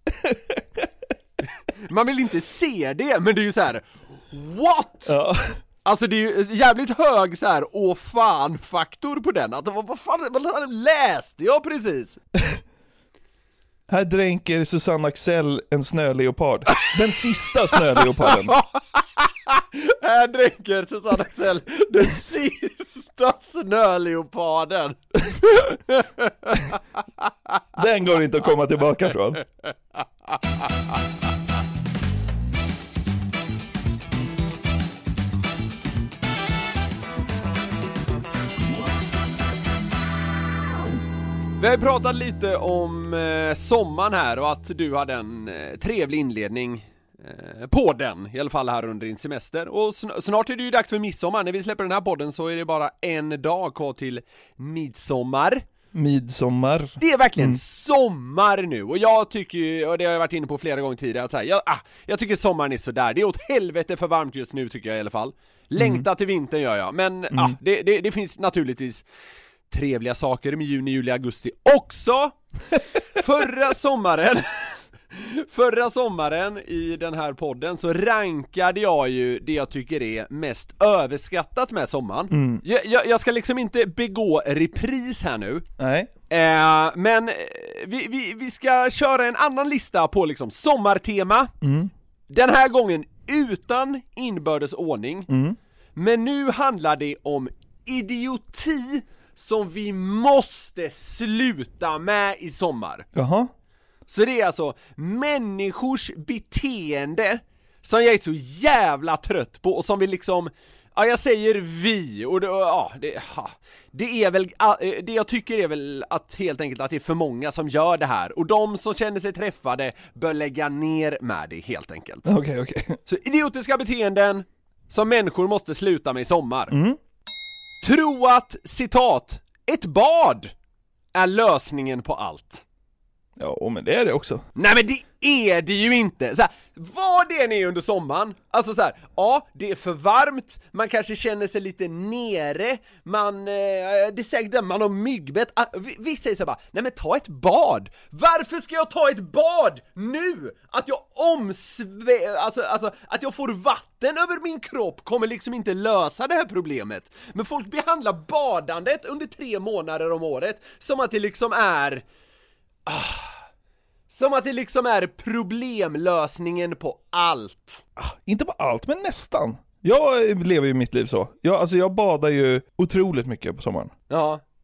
Man vill inte se det, men det är ju så här. What? Ja. Alltså det är ju jävligt hög så här, åh fan-faktor på den, att vad, vad fan, vad läste jag precis? Här dränker Susanne Axel en snöleopard. Den sista snöleoparden. Här dränker Susanne Axel den sista snöleoparden. Den går inte att komma tillbaka från. Vi har ju pratat lite om eh, sommaren här och att du hade en eh, trevlig inledning eh, på den, i alla fall här under din semester. Och sn- snart är det ju dags för midsommar, när vi släpper den här podden så är det bara en dag kvar till midsommar. Midsommar. Det är verkligen sommar nu, och jag tycker ju, och det har jag varit inne på flera gånger tidigare, att så här, jag, ah, jag tycker sommaren är sådär, det är åt helvete för varmt just nu tycker jag i alla fall. Längtar till vintern gör jag, men ah, det, det, det finns naturligtvis trevliga saker med juni, juli, augusti också! Förra sommaren Förra sommaren i den här podden så rankade jag ju det jag tycker är mest överskattat med sommaren. Jag, jag, jag ska liksom inte begå repris här nu. Nej. Eh, men eh, vi, vi, vi ska köra en annan lista på liksom sommartema. Den här gången utan inbördes ordning. Men nu handlar det om idioti som vi måste sluta med i sommar. Jaha. Så det är alltså människors beteende som jag är så jävla trött på och som vi liksom Ja jag säger vi, och det, ja, det, ja, det är väl, eh, det jag tycker är väl att helt enkelt att det är för många som gör det här och de som känner sig träffade bör lägga ner med det helt enkelt. Okej, okej. Så idiotiska beteenden som människor måste sluta med i sommar Tro att, citat, ett bad är lösningen på allt. Ja, men det är det också. Nej men det är det ju inte! Så här, vad det än är under sommaren, alltså så här, ja, det är för varmt, man kanske känner sig lite nere, man, eh, det är säkert man har myggbett, ah, vi- vissa säger så här bara, nej men ta ett bad! Varför ska jag ta ett bad nu? Att jag omsvä... alltså, alltså att jag får vatten över min kropp kommer liksom inte lösa det här problemet. Men folk behandlar badandet under tre månader om året som att det liksom är som att det liksom är problemlösningen på allt. Inte på allt, men nästan. Jag lever ju mitt liv så. Jag, alltså jag badar ju otroligt mycket på sommaren. Ja.